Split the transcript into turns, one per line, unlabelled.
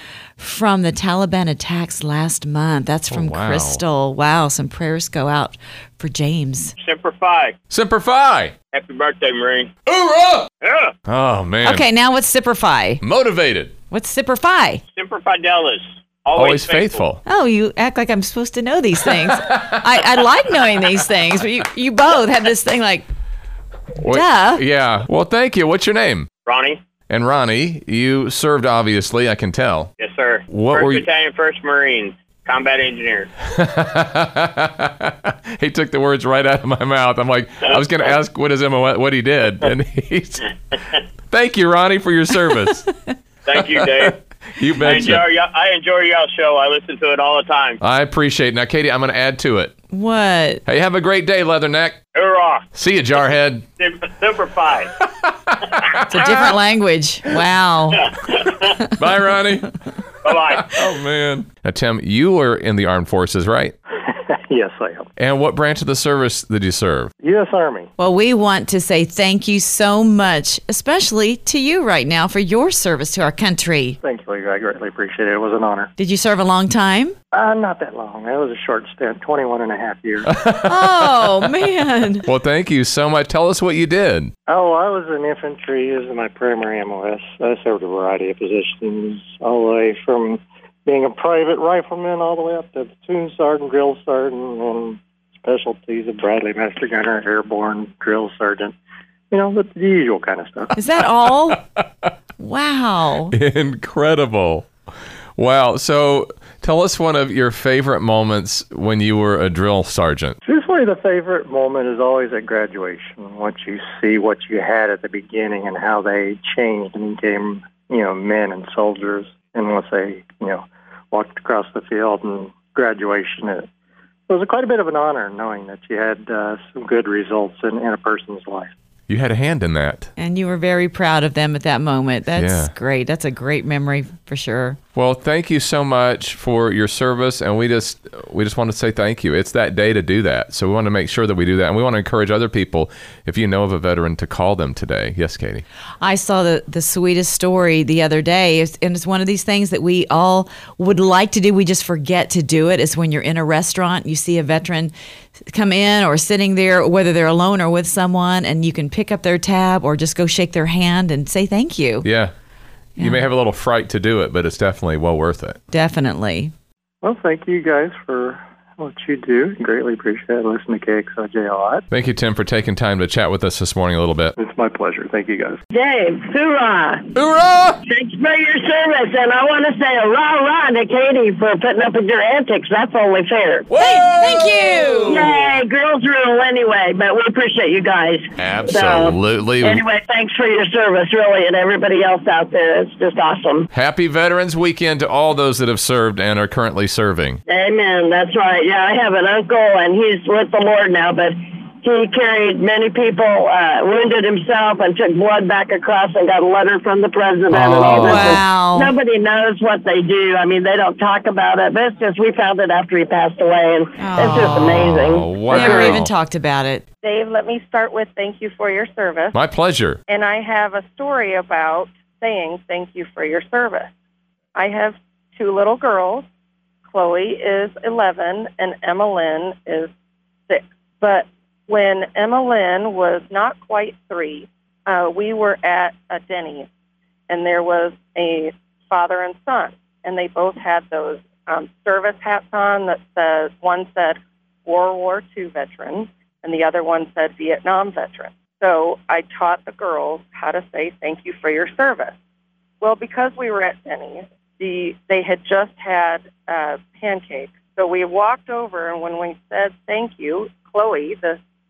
from the Taliban attacks last month. That's from
Oh, wow.
Crystal. Wow, some prayers go out for James.
Semper Fi.
Semper Fi!
Happy birthday, Marie.
Hoorah!
Yeah.
Oh, man.
Okay, now what's Sipperfy?
Motivated.
What's Sipperfy?
Semper Fidelis.
Always,
Always,
faithful.
Oh, you act like I'm supposed to know these things. I, I like knowing these things, but you, you both have this thing like,
Wait-
Duh.
Yeah. Well, thank you. What's your name?
Ronnie.
And Ronnie, you served, obviously, I can tell.
Yes, sir.
What
First
were you-
Battalion, First Marine, combat engineer.
he took the words right out of my mouth. I'm like, I was going to ask what his MO, what he did, and he's. Thank you, Ronnie, for your service.
Thank you, Dave.
You Uh,
I
betcha.
enjoy, y'all, I enjoy y'all's show. I listen to it all the time.
I appreciate. it. Now, Katie, I'm going to add to it.
what?
Hey, have a great day, Leatherneck.
Hoorah.
See you, Jarhead.
Semper, Semper Fi.
It's a different language. Wow.
Bye, Ronnie.
Bye-bye.
Oh man. Now, Tim, you were in the armed forces, right?
Yes, I am.
And what branch of the service did you serve?
U.S. Army.
Well, we want to say thank you so much, especially to you right now for your service to our country.
Thank you. I greatly appreciate it. It was an honor.
Did you serve a long time?
Uh, not that long. It was a short stint, 21 and a half years.
Oh, man.
Well, thank you so much. Tell us what you did.
oh, I was in infantry as my primary MOS. I served a variety of positions, all the way from being a private rifleman all the way up to platoon sergeant, drill sergeant, and specialties of Bradley Master Gunner, airborne drill sergeant. You know, the, the usual kind of stuff.
Is that all? Wow.
Incredible. Wow. So, tell us one of your favorite moments when you were a drill sergeant.
Truthfully, the favorite moment is always at graduation. What you see, what you had at the beginning, and how they changed and became, you know, men and soldiers. And once they, you know, walked across the field and graduation, it, it was quite a bit of an honor knowing that you had uh, some good results in, in a person's life.
You had a hand in that.
And you were very proud of them at that moment. That's
Yeah.
great. That's a great memory for sure.
Well, thank you so much for your service, and we just we just want to say thank you. It's that day to do that, so we want to make sure that we do that, and we want to encourage other people. If you know of a veteran, to call them today. Yes, Katie.
I saw the, the sweetest story the other day, It's- and it's one of these things that we all would like to do. We just forget to do it. Is when you're in a restaurant, you see a veteran come in or sitting there, whether they're alone or with someone, and you can pick up their tab or just go shake their hand and say thank you.
Yeah. You may have a little fright to do it, but it's definitely well worth it.
Definitely.
Well, thank you guys for what you do. Greatly appreciate it. I listen to KXOJ a lot.
Thank you, Tim, for taking time to chat with us this morning a little bit.
It's my pleasure. Thank you guys.
Dave, hoorah!
Hoorah!
Thanks for your service, and I want to say a rah rah to Katie for putting up with your antics. That's only fair.
Thank you.
Yay, girls rule anyway, but we appreciate you guys.
Absolutely.
So, anyway, thanks for your service, really, and everybody else out there. It's just awesome.
Happy Veterans Weekend to all those that have served and are currently serving.
Amen. That's right. Yeah, I have an uncle, and he's with the Lord now, but he carried many people, uh, wounded himself, and took blood back across and got a letter from the president. and all
Oh.
this.
Wow.
Nobody knows what they do. I mean, they don't talk about it, but it's just we found it after he passed away, and it's just amazing.
Oh, wow.
Never even talked about it.
Dave, let me start with thank you for your service.
My pleasure.
And I have a story about saying thank you for your service. I have two little girls. Chloe is 11 and Emma Lynn is 6. But when Emma Lynn was not quite 3, uh, we were at a Denny's and there was a father and son and they both had those um, service hats on that says one said World War II veteran and the other one said Vietnam veteran. So I taught the girls how to say thank you for your service. Well, because we were at Denny's, the they had just had uh, pancakes So we walked over, and when we said thank you, Chloe, the